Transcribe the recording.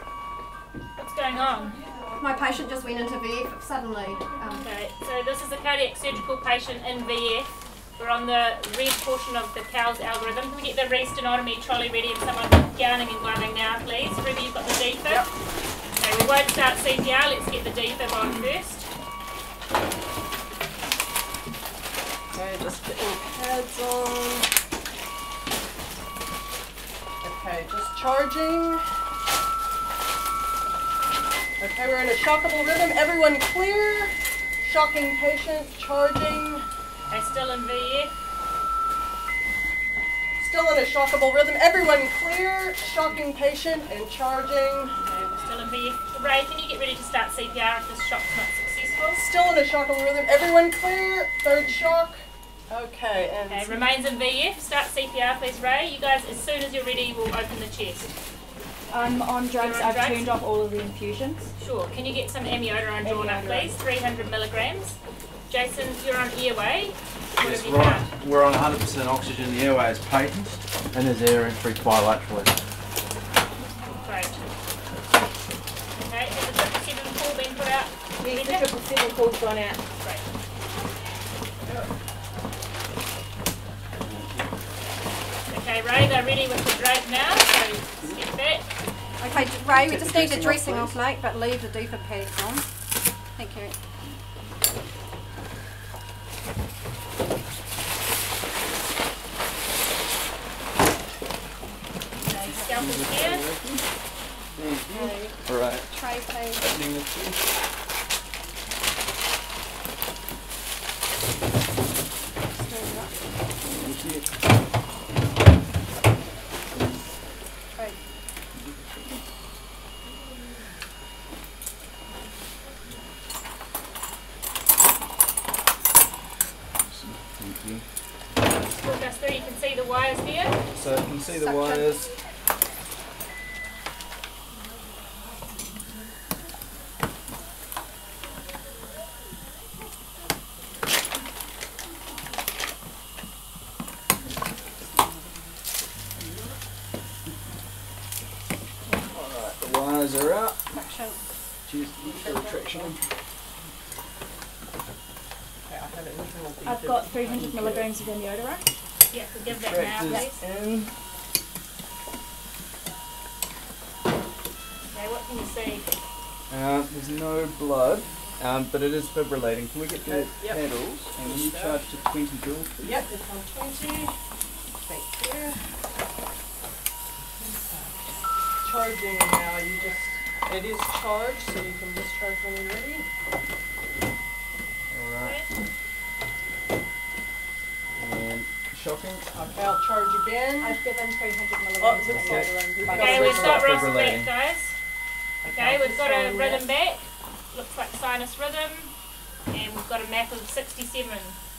What's going on? My patient just went into VF suddenly. Um, Okay, so this is a cardiac surgical patient in VF. We're on the red portion of the CALS algorithm. Can we get the resternotomy trolley ready and someone gowning and gloving now, please? Ruby, you've got the defib? Okay, we won't start CPR. Let's get the defib on first. Okay, just getting pads on. Okay, just charging. Okay, we're in a shockable rhythm. Everyone clear. Shocking patient, charging. Okay, still in VF. Still in a shockable rhythm. Everyone clear. Shocking patient and charging. Okay, we're still in VF. Ray, can you get ready to start CPR if this shock's not successful? Still in a shockable rhythm. Everyone clear. Third shock. Okay, and Okay, remains in VF. Start CPR, please, Ray. You guys, as soon as you're ready, we'll open the chest. I'm on drugs. On I've drugs? turned off all of the infusions. Sure. Can you get some amiodarone drawn up, please? 300 milligrams. Jason, you're on airway. What Yes, have you we're on, found? we're on 100% oxygen. The airway is patent and there's air entry bilaterally. Great. Okay, has the 57 call been put out? The Linda? triple seven call's gone out. Okay, Ray, they're ready with the drape now, so skip that. okay, Ray, we just the need the dressing dressing off, off, mate, but leave the defib pads on. Thank you. Okay, scalpel here. Alright, Tray, please. opening the chest. Thank you. Walk us through, you can see the wires here. So you can see the Suction. wires. Alright, the wires are out. Suction. Cheers for retraction. Okay, I have it internal I've got 300 milligrams of amiodarone. Yeah, so give that now, please. in. Okay, what can you see? Uh, there's no blood, um, but it is fibrillating. Can we get the Okay, yep. paddles? And will you charge to 20 joules, please? Yep, it's on 20. Thank you. Charging now, you just, it is charged, so you can discharge when you're ready. Alright. And shocking. Okay, I'll charge again. I've given 300 Oh, milligrams of okay. amiodarone. We've got Okay, a we've rhythm. got ROSC back, guys. Okay, we've got a rhythm back. Looks like sinus rhythm. And we've got a map of 67.